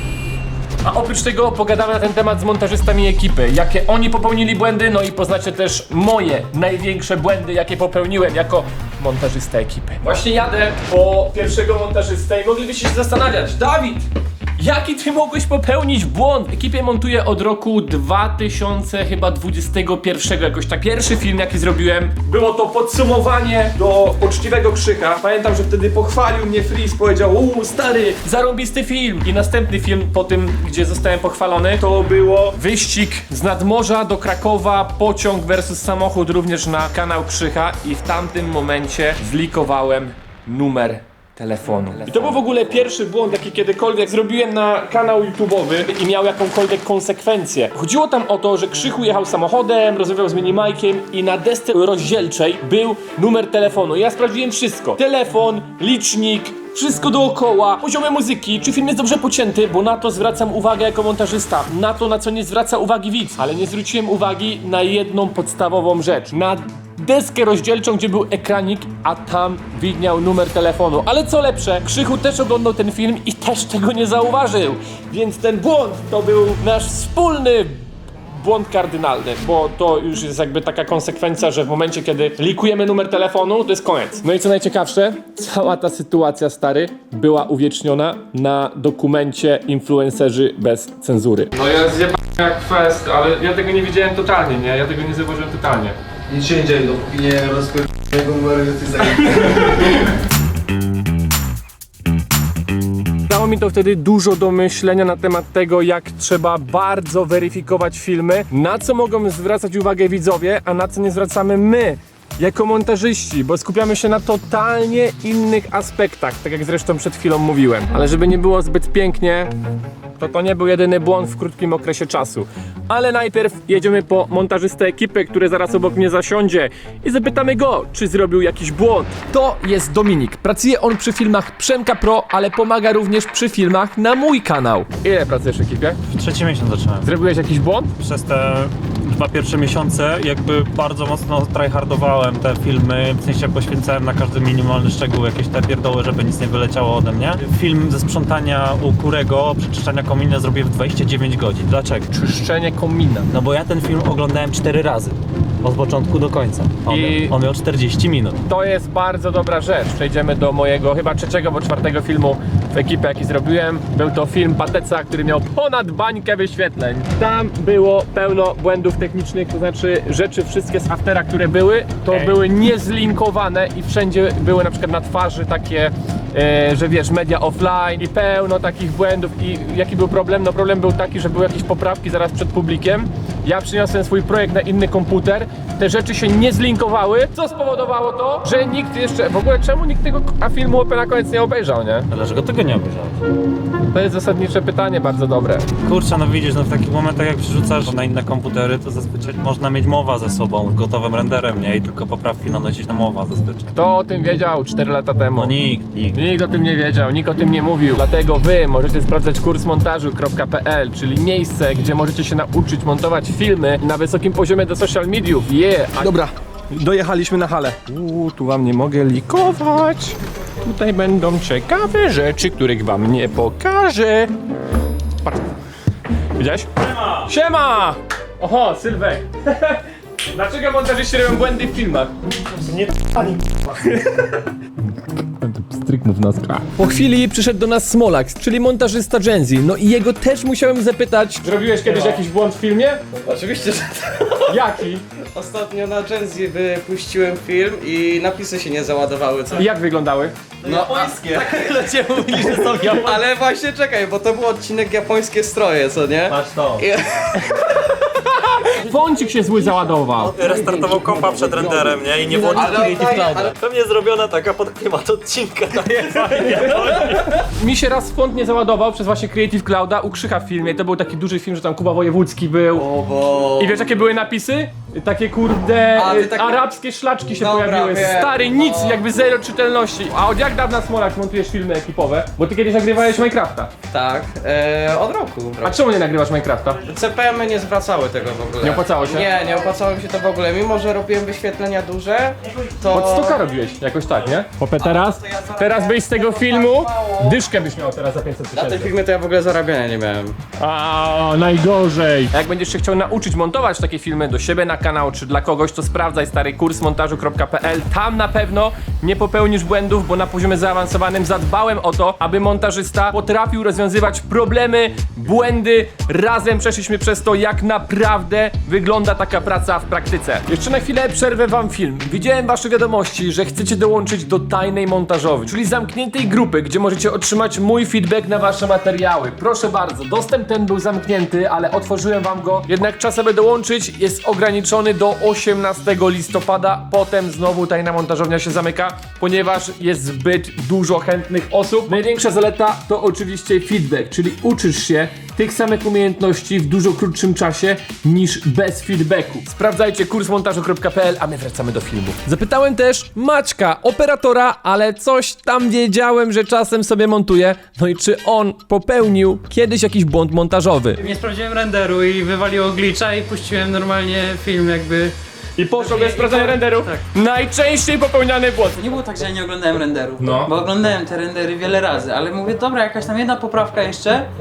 A oprócz tego pogadamy na ten temat z montażystami ekipy, jakie oni popełnili błędy, no i poznacie też moje największe błędy, jakie popełniłem jako montażysta ekipy. Właśnie jadę po pierwszego montażystę i moglibyście się zastanawiać, Dawid, jaki ty mogłeś popełnić błąd? Ekipie montuję od roku 2000 chyba 21 jakoś tak. Pierwszy film jaki zrobiłem, było to podsumowanie do Poczciwego Krzyka. Pamiętam, że wtedy pochwalił mnie Freeze, powiedział uuu stary, zarąbisty film. I następny film po tym, gdzie zostałem pochwalony, to było wyścig z nadmorza do Krakowa, pociąg versus samochód również na kanał Krzycha i w tamtym momencie zlikowałem numer telefonu. I to był w ogóle pierwszy błąd, jaki kiedykolwiek zrobiłem na kanał YouTube'owy i miał jakąkolwiek konsekwencję. Chodziło tam o to, że Krzychu jechał samochodem, rozmawiał z Minimajkiem i na desce rozdzielczej był numer telefonu. Ja sprawdziłem wszystko. Telefon, licznik, wszystko dookoła, poziomy muzyki, czy film jest dobrze pocięty, bo na to zwracam uwagę jako montażysta, na to na co nie zwraca uwagi widz, ale nie zwróciłem uwagi na jedną podstawową rzecz, na deskę rozdzielczą, gdzie był ekranik, a tam widniał numer telefonu. Ale co lepsze, Krzychu też oglądał ten film i też tego nie zauważył, więc ten błąd to był nasz wspólny błąd kardynalny, bo to już jest jakby taka konsekwencja, że w momencie, kiedy likujemy numer telefonu, to jest koniec. No i co najciekawsze, cała ta sytuacja, stary, była uwieczniona na dokumencie influencerzy bez cenzury. No ja zjebałem jak fest, ale ja tego nie widziałem totalnie, nie? Ja tego nie zauważyłem totalnie. Nic się nie dzieje, dopóki nie rozpierdolę jego jesteś. Dało mi to wtedy dużo do myślenia na temat tego, jak trzeba bardzo weryfikować filmy, na co mogą zwracać uwagę widzowie, a na co nie zwracamy my. Jako montażyści, bo skupiamy się na totalnie innych aspektach, tak jak zresztą przed chwilą mówiłem. Ale żeby nie było zbyt pięknie, to to nie był jedyny błąd w krótkim okresie czasu. Ale najpierw jedziemy po montażystę ekipy, który zaraz obok mnie zasiądzie i zapytamy go, czy zrobił jakiś błąd. To jest Dominik. Pracuje on przy filmach Przemka Pro, ale pomaga również przy filmach na mój kanał. Ile pracujesz w ekipie? Trzeci miesiąc zacząłem. Zrobiłeś jakiś błąd? Przez te dwa pierwsze miesiące jakby bardzo mocno tryhardowałem te filmy, w sensie poświęcałem na każdy minimalny szczegół jakieś te pierdoły, żeby nic nie wyleciało ode mnie. Film ze sprzątania u Kurego, przeczyszczania komina zrobiłem w 29 godzin. Dlaczego? Czyszczenie komina. No bo ja ten film oglądałem 4 razy. Od początku do końca. On, I- on miał 40 minut. To jest bardzo dobra rzecz. Przejdziemy do mojego chyba trzeciego bo czwartego filmu w ekipie, jaki zrobiłem. Był to film Pateca, który miał ponad bańkę wyświetleń. Tam było pełno błędów technicznych, to znaczy rzeczy wszystkie z aftera, które były, to Ej. były niezlinkowane i wszędzie były na przykład na twarzy takie, e, że wiesz, media offline i pełno takich błędów. I jaki był problem? No problem był taki, że były jakieś poprawki zaraz przed publikiem. Ja przyniosłem swój projekt na inny komputer, te rzeczy się nie zlinkowały, co spowodowało to, że nikt jeszcze, w ogóle czemu nikt tego a filmu na koniec nie obejrzał, nie? Dlaczego tego nie obejrzałeś? To jest zasadnicze pytanie, bardzo dobre. Kurczę, no widzisz, no w takich momentach jak przerzucasz na inne komputery, to zazwyczaj można mieć mowa ze sobą, z gotowym renderem, nie? I tylko poprawki nanosić na mowa zazwyczaj. Kto o tym wiedział 4 lata temu? No nikt, nikt. Nikt o tym nie wiedział, nikt o tym nie mówił. Dlatego wy możecie sprawdzać kursmontażu.pl, czyli miejsce, gdzie możecie się nauczyć montować filmy na wysokim poziomie do social mediów. Yeah! A Dobra, dojechaliśmy na halę. Uuu, tu wam nie mogę likować. Tutaj będą ciekawe rzeczy, których wam nie pokażę. Patrz. Widziałeś? Siema! Siema! Oho, Sylwek. Dlaczego montażyści robią błędy w filmach? Nie Nas Po chwili przyszedł do nas Smolax, czyli montażysta Genzi. No i jego też musiałem zapytać. Zrobiłeś kiedyś jakiś błąd w filmie? Oczywiście, że Jaki? ostatnio na Genzi wypuściłem film i napisy się nie załadowały, co? I jak wyglądały? No, japońskie. Tak, ludzie mówili, że są japońskie. Ale właśnie czekaj, bo to był odcinek japońskie stroje, co nie? Patrz to. I, Fącik się zły załadował. Restartował kompa przed renderem, nie? I nie ale, Pewnie zrobiona taka pod klimat odcinka. Mi się raz font nie załadował przez właśnie Creative Clouda u Krzycha w filmie. To był taki duży film, że tam Kuba Wojewódzki był. o bo... I wiesz jakie były napisy? Takie kurde A, ty y, arabskie szlaczki się Dobra, pojawiły. wiem. Stary, nic, No. jakby zero czytelności. A od jak dawna Smolak montujesz filmy ekipowe? Bo ty kiedyś nagrywałeś Minecrafta. Tak, e, od roku. A czemu nie nagrywasz Minecrafta? CPM-y nie zwracały tego w ogóle. Nie opłacało się? Nie, nie opłacało mi się to w ogóle. Mimo, że robiłem wyświetlenia duże, to... Od stoka robiłeś, jakoś tak, nie? Popę teraz? Teraz byś z tego tak filmu, mało. dyszkę byś miał teraz za 500 Na tym tysięcy. filmie to ja w ogóle zarabiania nie miałem. A najgorzej. Jak będziesz się chciał nauczyć montować takie filmy do siebie na kanał czy dla kogoś, to sprawdzaj stary kurs montażu.pl. Tam na pewno nie popełnisz błędów, bo na poziomie zaawansowanym zadbałem o to, aby montażysta potrafił rozwiązywać problemy, błędy. Razem przeszliśmy przez to, jak naprawdę wygląda taka praca w praktyce. Jeszcze na chwilę przerwę wam film. Widziałem wasze wiadomości, że chcecie dołączyć do tajnej montażowej, czyli zamkniętej grupy, gdzie możecie otrzymać mój feedback na wasze materiały. Proszę bardzo, dostęp ten był zamknięty, ale otworzyłem wam go. Jednak czas, aby dołączyć jest ograniczony do 18 listopada. Potem znowu tajna montażownia się zamyka, ponieważ jest zbyt dużo chętnych osób. Największa zaleta to oczywiście feedback, czyli uczysz się tych samych umiejętności w dużo krótszym czasie niż bez feedbacku. Sprawdzajcie kursmontażu.pl, a my wracamy do filmu. Zapytałem też Maćka, operatora, ale coś tam wiedziałem, że czasem sobie montuje. No i czy on popełnił kiedyś jakiś błąd montażowy? Nie sprawdziłem renderu i wywaliło glitcha i puściłem normalnie film jakby... I poszło bez sprawdzania renderu. Najczęściej popełniany błąd. Nie było tak, że ja nie oglądałem renderu, No. bo oglądałem te rendery wiele razy, ale mówię, dobra, jakaś tam jedna poprawka jeszcze,